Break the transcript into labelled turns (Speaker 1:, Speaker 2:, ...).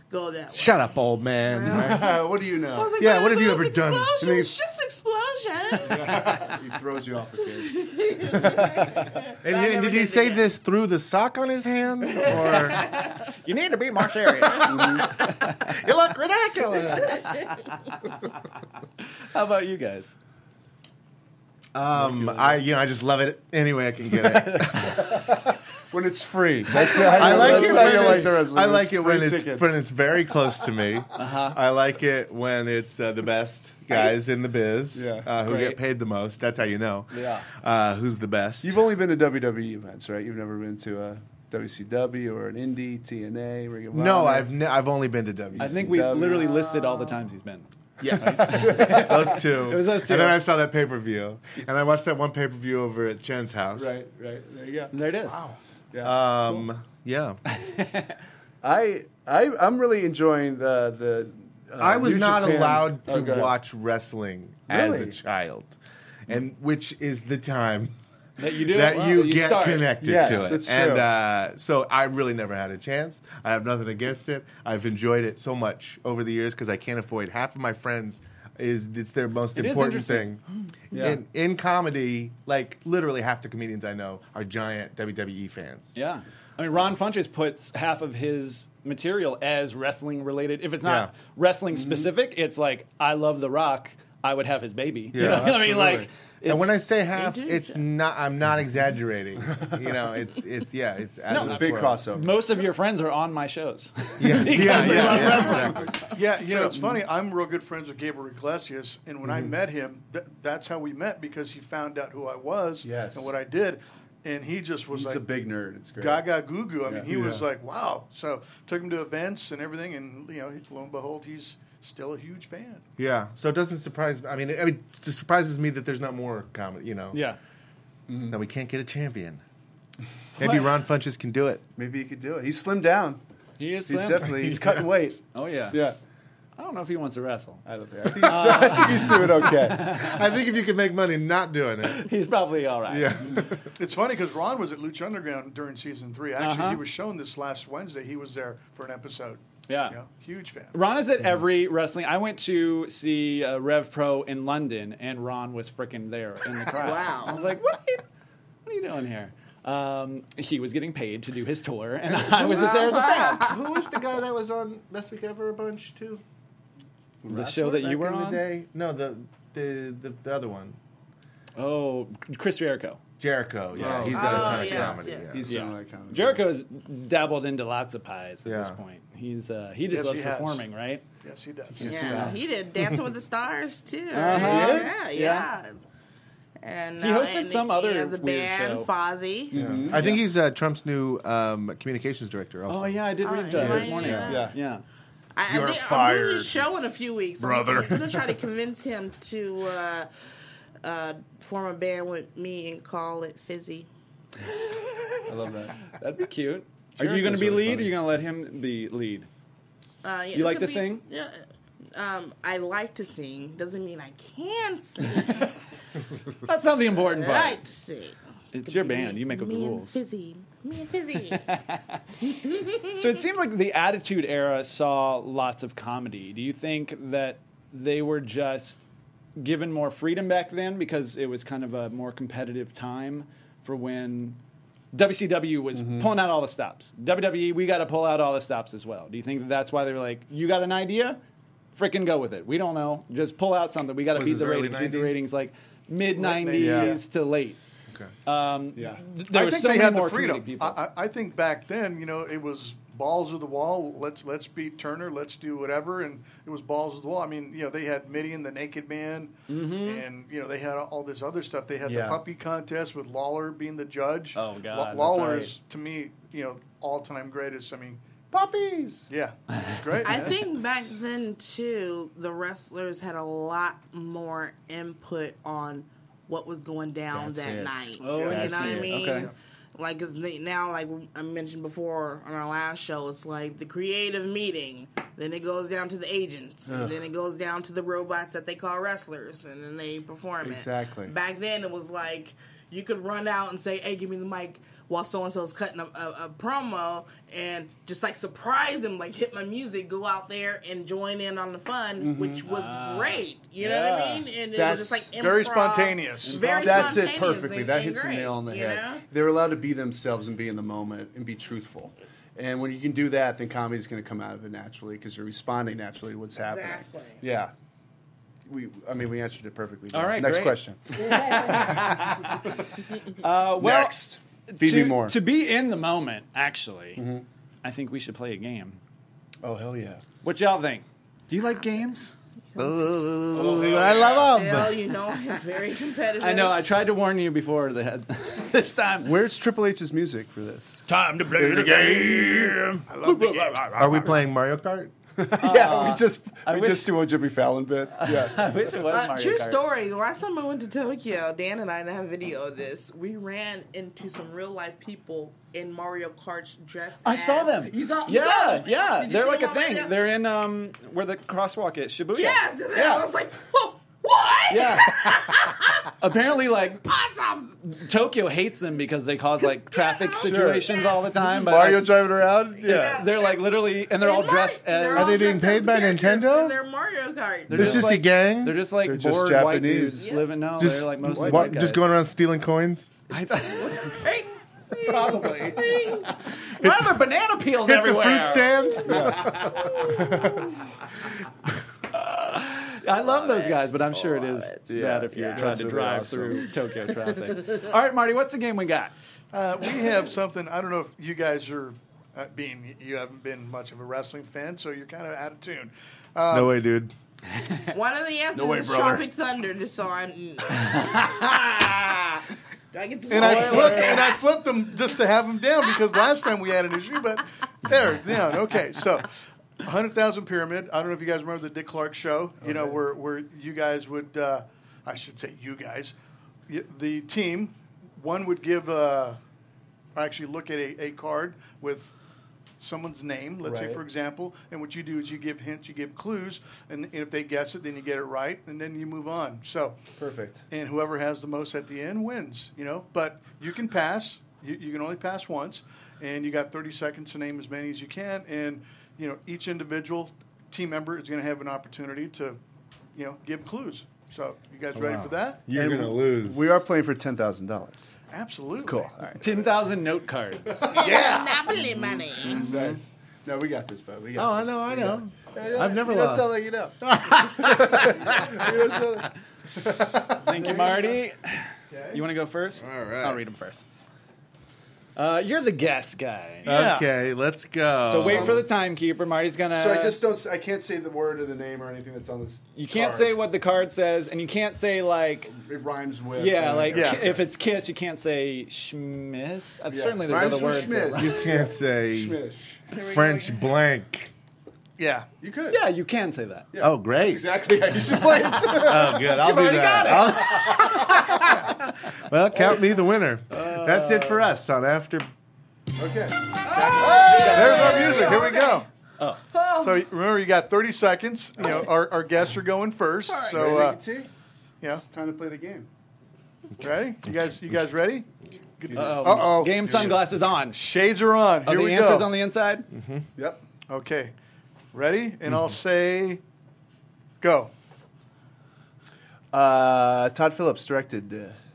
Speaker 1: go that way."
Speaker 2: Hmm. Shut up, old man.
Speaker 3: what do you
Speaker 1: I was
Speaker 3: know?
Speaker 1: like,
Speaker 2: Yeah,
Speaker 1: "But
Speaker 2: what
Speaker 1: it
Speaker 2: have you
Speaker 1: was
Speaker 2: ever done?"
Speaker 1: explosion.
Speaker 2: And they-
Speaker 1: It's just explosion.
Speaker 3: He throws you off a bit.
Speaker 2: And
Speaker 1: I
Speaker 2: then-
Speaker 1: never
Speaker 2: did he
Speaker 1: did
Speaker 2: say
Speaker 1: that.
Speaker 2: this through the sock on his hand, or
Speaker 4: You need to be more serious. How
Speaker 2: you look ridiculous?
Speaker 4: about you guys?
Speaker 2: Um, I you know I just love it any way I can get it.
Speaker 3: When it's free. That's how
Speaker 2: I like it
Speaker 3: that's how you
Speaker 2: when
Speaker 3: like
Speaker 2: it's,
Speaker 3: the wrestling.
Speaker 2: I like it
Speaker 3: free
Speaker 2: when it's
Speaker 3: tickets.
Speaker 2: when it's very close to me. I like it when it's uh, the best guys in the biz
Speaker 3: Yeah.
Speaker 2: uh, who
Speaker 4: Great.
Speaker 2: get paid the most. That's how you know
Speaker 4: Yeah.
Speaker 2: uh, who's the best.
Speaker 3: You've only been to WWE events, right? You've never been to a WCW or an indie, TNA, Ring of
Speaker 2: no,
Speaker 3: Honor?
Speaker 2: I've ne- I've only been to W.
Speaker 4: I think we
Speaker 3: W's.
Speaker 4: literally listed all the times he's been.
Speaker 2: Yes, those two.
Speaker 4: It was those two.
Speaker 2: And then I saw that pay per view, and I watched that one pay per view over at Jen's house.
Speaker 3: Right, right. There you go.
Speaker 4: There it is.
Speaker 2: Um, Yeah,
Speaker 3: I, I, I'm really enjoying the. the uh,
Speaker 2: I was
Speaker 3: New
Speaker 2: not
Speaker 3: Japan-
Speaker 2: allowed to
Speaker 3: Oh, go ahead.
Speaker 2: watch wrestling as a
Speaker 3: Really?
Speaker 2: child, and which is the time
Speaker 4: That you do.
Speaker 2: that
Speaker 4: Wow,
Speaker 2: you, get
Speaker 4: start.
Speaker 2: connected
Speaker 3: Yes,
Speaker 2: to it.
Speaker 3: that's
Speaker 2: and
Speaker 3: true.
Speaker 2: uh, so I really never had a chance. I have nothing against it. I've enjoyed it so much over the years because I can't avoid half of my friends is it's their most
Speaker 4: It is
Speaker 2: important
Speaker 4: interesting. Hmm.
Speaker 2: thing. In in comedy, like literally half the comedians I know are giant WWE fans.
Speaker 4: Yeah. I mean, Ron Funches puts half of his material as wrestling related. If it's not
Speaker 2: Yeah.
Speaker 4: wrestling specific, it's like, I love The Rock. I would have his baby.
Speaker 2: Yeah,
Speaker 4: you know what I mean? Like,
Speaker 2: absolutely. and when I
Speaker 4: it's-
Speaker 2: say half,
Speaker 1: do,
Speaker 2: it's not. I'm not exaggerating. you know, it's it's yeah, it's as
Speaker 3: a big crossover.
Speaker 4: most of your friends are on my shows.
Speaker 2: Yeah, yeah, yeah,
Speaker 4: they love
Speaker 2: yeah,
Speaker 4: wrestling.
Speaker 2: exactly.
Speaker 5: Yeah, you know, it's funny. I'm real good friends with Gabriel Iglesias, and when I met him, th- that's how we met because he found out who I was
Speaker 3: Yes.
Speaker 5: and what I did, and he just was
Speaker 3: He's
Speaker 5: like
Speaker 3: a big nerd. It's great.
Speaker 5: gaga goo goo. I mean, he
Speaker 3: Yeah.
Speaker 5: was
Speaker 3: Yeah.
Speaker 5: like, wow. So took him to events and everything, and you know, lo and behold, he's still a huge fan.
Speaker 2: Yeah, so it doesn't surprise. I mean, it, I mean, it surprises me that there's not more comedy. You know,
Speaker 4: Yeah.
Speaker 2: No, we can't get a champion. Maybe Ron Funches can do it.
Speaker 3: Maybe he could do it. He's slimmed down.
Speaker 4: He is
Speaker 3: He's
Speaker 4: slim.
Speaker 3: definitely he's cutting weight.
Speaker 4: Oh yeah.
Speaker 3: Yeah.
Speaker 4: I don't know if he wants to wrestle.
Speaker 3: I don't think. I think he's, I think he's doing okay.
Speaker 2: I think if you could make money not doing it,
Speaker 4: He's probably all right.
Speaker 2: yeah,
Speaker 5: It's funny because Ron was at Lucha Underground during season three. Actually,
Speaker 4: Uh-huh.
Speaker 5: he was shown this last Wednesday. He was there for an episode.
Speaker 4: Yeah.
Speaker 5: You know, huge fan.
Speaker 4: Ron is at every wrestling. I went to see uh, Rev Pro in London, and Ron was freaking there in the crowd.
Speaker 1: Wow.
Speaker 4: I was like, what? Are you, what are you doing here? Um, he was getting paid to do his tour, and I was just there as a fan.
Speaker 2: Who was the guy that was on Best Week Ever a bunch too?
Speaker 4: The show that
Speaker 2: Back
Speaker 4: you were
Speaker 2: in the
Speaker 4: on.
Speaker 2: day? No, the the the, the other one,
Speaker 4: Oh, Chris Jericho.
Speaker 2: Jericho. Yeah,
Speaker 3: Oh.
Speaker 2: he's done a ton
Speaker 1: Oh,
Speaker 2: of
Speaker 1: yes,
Speaker 2: comedy.
Speaker 1: yes.
Speaker 2: yeah.
Speaker 3: He's
Speaker 4: Yeah.
Speaker 3: yeah. like kind of
Speaker 4: Jericho has dabbled into lots of pies at this
Speaker 2: Yeah.
Speaker 4: point. He's uh, he just
Speaker 5: Yes,
Speaker 4: loves
Speaker 5: he has.
Speaker 4: performing, right?
Speaker 5: Yes, he does.
Speaker 1: Yeah, he did Dancing with the Stars too. right?
Speaker 2: Uh-huh.
Speaker 4: did?
Speaker 1: Yeah, yeah.
Speaker 4: Yeah.
Speaker 1: And
Speaker 4: He
Speaker 1: uh,
Speaker 4: hosted
Speaker 1: and
Speaker 4: some
Speaker 1: he
Speaker 4: other
Speaker 1: has a
Speaker 4: weird
Speaker 1: band,
Speaker 4: show.
Speaker 1: Fozzy.
Speaker 2: I think he's uh, Trump's new um, communications director. Also.
Speaker 4: Oh yeah, I did
Speaker 1: Oh,
Speaker 4: read that
Speaker 1: yeah.
Speaker 4: this morning.
Speaker 1: Yeah.
Speaker 3: Yeah.
Speaker 4: yeah.
Speaker 1: I,
Speaker 2: You're
Speaker 1: I think I'm doing
Speaker 2: fired,
Speaker 1: his show in a few weeks, I'm-
Speaker 2: brother.
Speaker 1: I'm, gonna try to convince him to uh, uh, form a band with me and call it Fizzy.
Speaker 3: I love that.
Speaker 4: That'd be cute. are
Speaker 3: Jericho's
Speaker 4: you going to be
Speaker 3: really
Speaker 4: lead? Or
Speaker 3: funny.
Speaker 4: are you going to let him be lead?
Speaker 1: Uh, yeah,
Speaker 4: You like
Speaker 1: it could
Speaker 4: to sing?
Speaker 1: Yeah. Um, I like to sing. Doesn't mean I can sing.
Speaker 4: That's not the important
Speaker 1: I
Speaker 4: part.
Speaker 1: like to sing.
Speaker 4: It's your band. You make up the
Speaker 1: me
Speaker 4: rules.
Speaker 1: And fizzy. Me and Fizzy.
Speaker 4: So it seems like the Attitude Era saw lots of comedy. Do you think that they were just given more freedom back then because it was kind of a more competitive time for when WCW was pulling out all the stops? WWE, we got to pull out all the stops as well. Do you think that that's why they were like, you got an idea? Freaking go with it. We don't know. Just pull out something. We got to
Speaker 2: Was
Speaker 4: beat
Speaker 2: this
Speaker 4: the
Speaker 2: early
Speaker 4: ratings. Beat the
Speaker 2: 90s?
Speaker 4: ratings like mid 90s to late. Um,
Speaker 2: Okay.
Speaker 3: Yeah.
Speaker 4: There
Speaker 5: I
Speaker 4: were
Speaker 5: think
Speaker 4: so
Speaker 5: they
Speaker 4: many
Speaker 5: had
Speaker 4: more
Speaker 5: the freedom.
Speaker 4: comedic people.
Speaker 5: I, I- I think back then, you know, it was balls of the wall. Let's let's beat Turner. Let's do whatever, and it was balls of the wall. I mean, you know, they had Midian, the Naked Man,
Speaker 4: Mm-hmm.
Speaker 5: and you know they had all this other stuff. They had
Speaker 3: Yeah.
Speaker 5: the puppy contest with Lawler being the judge.
Speaker 4: Oh, God,
Speaker 5: Law-
Speaker 4: that's
Speaker 5: Lawler
Speaker 4: right.
Speaker 5: is to me, you know, all time greatest. I mean,
Speaker 3: Puppies.
Speaker 5: yeah, it's great.
Speaker 1: I
Speaker 5: man.
Speaker 1: think back then too, the wrestlers had a lot more input on what was going down
Speaker 3: That's
Speaker 1: that
Speaker 3: it.
Speaker 1: night.
Speaker 4: Oh,
Speaker 1: you know
Speaker 4: that's
Speaker 1: what I
Speaker 4: it.
Speaker 1: mean?
Speaker 4: Okay.
Speaker 1: Like, cause they- now, like I mentioned before on our last show, it's like the creative meeting. Then it goes down to the agents, and then it goes down to the robots that they call wrestlers, and then they perform it.
Speaker 3: Exactly.
Speaker 1: Back then, it was like you could run out and say, "Hey, give me the mic," while so and so's cutting a, a, a promo, and just like surprise them, like hit my music, go out there and join in on the fun, which was
Speaker 4: Ah.
Speaker 1: great. You know what
Speaker 4: yeah.
Speaker 1: I mean? And
Speaker 3: Mm-hmm. That's
Speaker 1: it was just like
Speaker 5: very
Speaker 1: improv,
Speaker 5: spontaneous.
Speaker 1: Very
Speaker 3: That's it
Speaker 1: spontaneous
Speaker 3: perfectly.
Speaker 1: and-
Speaker 3: that
Speaker 1: and
Speaker 3: hits
Speaker 1: great,
Speaker 3: the nail on the
Speaker 1: you
Speaker 3: head.
Speaker 1: know?
Speaker 3: They're allowed to be themselves and be in the moment and be truthful. And when you can do that, then comedy's going to come out of it naturally because you're responding naturally to what's happening.
Speaker 1: Exactly.
Speaker 3: Yeah. We, I mean, we answered it perfectly.
Speaker 4: All right,
Speaker 3: Next
Speaker 4: great.
Speaker 3: question.
Speaker 4: Uh, well,
Speaker 3: Next. Feed
Speaker 4: to,
Speaker 3: me more. Mm-hmm.
Speaker 4: To be in the moment, actually, I think we should play a game.
Speaker 3: oh, hell yeah.
Speaker 4: What y'all think? Do you like games?
Speaker 2: I love him.
Speaker 1: Well, you know, I'm very competitive.
Speaker 4: I know. I tried to warn you before the head this time.
Speaker 3: Where's Triple H's music for this?
Speaker 4: Time to play the game. I love the game.
Speaker 2: Are we playing Mario Kart?
Speaker 3: yeah, we just
Speaker 4: I
Speaker 3: we
Speaker 4: wish-
Speaker 3: just do a Jimmy Fallon bit. Yeah.
Speaker 4: I wish it was
Speaker 1: Uh,
Speaker 4: Mario
Speaker 1: true
Speaker 4: Kart.
Speaker 1: story. The last time I went to Tokyo, Dan and I and I have video of this. We ran into some real life people in Mario Kart's dressed.
Speaker 4: I saw
Speaker 1: as-
Speaker 4: them.
Speaker 1: You saw? you
Speaker 4: yeah,
Speaker 1: saw them?
Speaker 4: yeah.
Speaker 1: Did you
Speaker 4: They're
Speaker 1: see
Speaker 4: like a
Speaker 1: them
Speaker 4: thing.
Speaker 1: already?
Speaker 4: They're in um where the crosswalk is, Shibuya.
Speaker 1: Yes. And then
Speaker 4: Yeah.
Speaker 1: I was like, "Whoa, what?
Speaker 4: yeah. Apparently, like
Speaker 1: Awesome.
Speaker 4: Tokyo hates them because they cause like traffic
Speaker 1: Sure.
Speaker 4: situations all the time.
Speaker 2: Uh,
Speaker 4: But
Speaker 3: Mario
Speaker 4: like,
Speaker 3: driving around? Yeah.
Speaker 1: Yeah.
Speaker 4: they're like literally, and they're all
Speaker 1: Mario-
Speaker 4: dressed as.
Speaker 1: they're
Speaker 2: Are
Speaker 1: all
Speaker 2: they being
Speaker 1: dressed as
Speaker 2: paid by
Speaker 1: characters in
Speaker 2: Nintendo?
Speaker 1: Their Mario Kart.
Speaker 4: They're
Speaker 2: There's just a
Speaker 4: like-
Speaker 2: gang?
Speaker 4: They're just like
Speaker 3: They're just
Speaker 4: bored white
Speaker 3: Japanese.
Speaker 4: dudes
Speaker 1: Yeah.
Speaker 4: living. No,
Speaker 2: Just
Speaker 4: they're like mostly
Speaker 2: wa-
Speaker 4: white guys.
Speaker 2: just going around stealing coins.
Speaker 4: I th-
Speaker 1: Hey,
Speaker 4: probably. Why are there banana peels
Speaker 2: Hit the
Speaker 4: everywhere?
Speaker 2: fruit stand.
Speaker 4: I love those guys, but I'm sure it is
Speaker 3: Yeah,
Speaker 4: bad if you're
Speaker 3: yeah,
Speaker 4: trying
Speaker 3: that's
Speaker 4: to
Speaker 3: really
Speaker 4: drive
Speaker 3: awesome.
Speaker 4: through Tokyo traffic. All right, Marty, what's the game we got?
Speaker 5: Uh, we have something. I don't know if you guys are uh, being. You haven't been much of a wrestling fan, so you're kind of out of tune. Uh,
Speaker 2: no way, dude.
Speaker 1: One of the answers
Speaker 5: No way,
Speaker 1: is
Speaker 5: brother.
Speaker 1: Tropic Thunder, just so I'm. Do I get to
Speaker 5: And I
Speaker 1: spoil
Speaker 5: flipped,
Speaker 1: it?
Speaker 5: and I flipped them just to have them down because last time we had an issue, but they're down. Okay, so. 100,000 Pyramid. I don't know if you guys remember the Dick Clark show, you know, where, where you guys would, uh, I should say you guys, y- the team, one would give, uh, or actually look at a, a card with someone's name, let's say
Speaker 3: Right.
Speaker 5: for example, and what you do is you give hints, you give clues, and if they guess it, then you get it right, and then you move on. So
Speaker 3: Perfect.
Speaker 5: and whoever has the most at the end wins. You know, but you can pass. You, you can only pass once, and you got 30 seconds to name as many as you can. And you know, each individual team member is going to have an opportunity to, you know, give clues. So you guys
Speaker 4: Oh,
Speaker 5: ready
Speaker 3: Wow.
Speaker 5: for that?
Speaker 2: You're
Speaker 3: And
Speaker 2: gonna lose.
Speaker 3: We are playing for ten thousand dollars.
Speaker 5: Absolutely.
Speaker 3: Cool. All right.
Speaker 4: 10,000 note cards.
Speaker 3: Oh,
Speaker 1: Monopoly money.
Speaker 3: Nice. No, we got this, bud. We got
Speaker 2: Oh, I
Speaker 3: this.
Speaker 2: know, I
Speaker 3: We got
Speaker 2: know.
Speaker 3: it.
Speaker 2: I've never
Speaker 3: you
Speaker 2: lost.
Speaker 3: Don't sound like you know. You don't sound like-
Speaker 4: Thank you, Marty. You want to go first?
Speaker 2: All right.
Speaker 4: I'll read them first. Uh, you're the guest guy.
Speaker 3: Uh,
Speaker 5: Yeah.
Speaker 2: Okay, let's go.
Speaker 4: so
Speaker 3: um,
Speaker 4: wait for the timekeeper. Marty's gonna.
Speaker 3: so I just don't. I can't say the word or the name or anything that's on this.
Speaker 4: Uh, You can't
Speaker 3: card.
Speaker 4: say what the card says, and you can't say like.
Speaker 3: it rhymes with.
Speaker 4: Yeah,
Speaker 3: uh,
Speaker 4: like
Speaker 5: Yeah.
Speaker 4: ki- if it's kiss, you can't say schmiss. Uh,
Speaker 3: Yeah.
Speaker 4: Certainly, there's
Speaker 3: Rhymes
Speaker 4: other
Speaker 3: with
Speaker 4: words. that-
Speaker 3: schmiss.
Speaker 2: You can't say
Speaker 3: Schmish.
Speaker 2: French blank.
Speaker 5: Yeah.
Speaker 3: You could.
Speaker 4: Yeah, you can say that.
Speaker 2: Oh, great.
Speaker 3: Exactly how you should play it.
Speaker 2: Oh, good. I'll do
Speaker 4: already
Speaker 2: that. I'll- well, count me the winner. That's it for us on After.
Speaker 3: okay.
Speaker 2: There's our music. Here we go.
Speaker 3: Oh.
Speaker 5: So y- remember, you got 30 seconds. You know, our, our guests are going first.
Speaker 3: All right,
Speaker 5: So
Speaker 3: ready,
Speaker 5: uh,
Speaker 3: Nicky T?
Speaker 5: yeah,
Speaker 3: It's time to play the game.
Speaker 5: uh, ready? You guys, you guys ready?
Speaker 4: Uh-oh.
Speaker 5: Uh-oh.
Speaker 4: Game sunglasses on.
Speaker 5: Shades are on. Here
Speaker 4: Are the
Speaker 5: we
Speaker 4: answers
Speaker 5: go.
Speaker 4: on the inside?
Speaker 3: Yep.
Speaker 5: Okay. Ready? And
Speaker 3: Mm-hmm.
Speaker 5: I'll say go.
Speaker 3: Uh, Todd Phillips directed. Uh,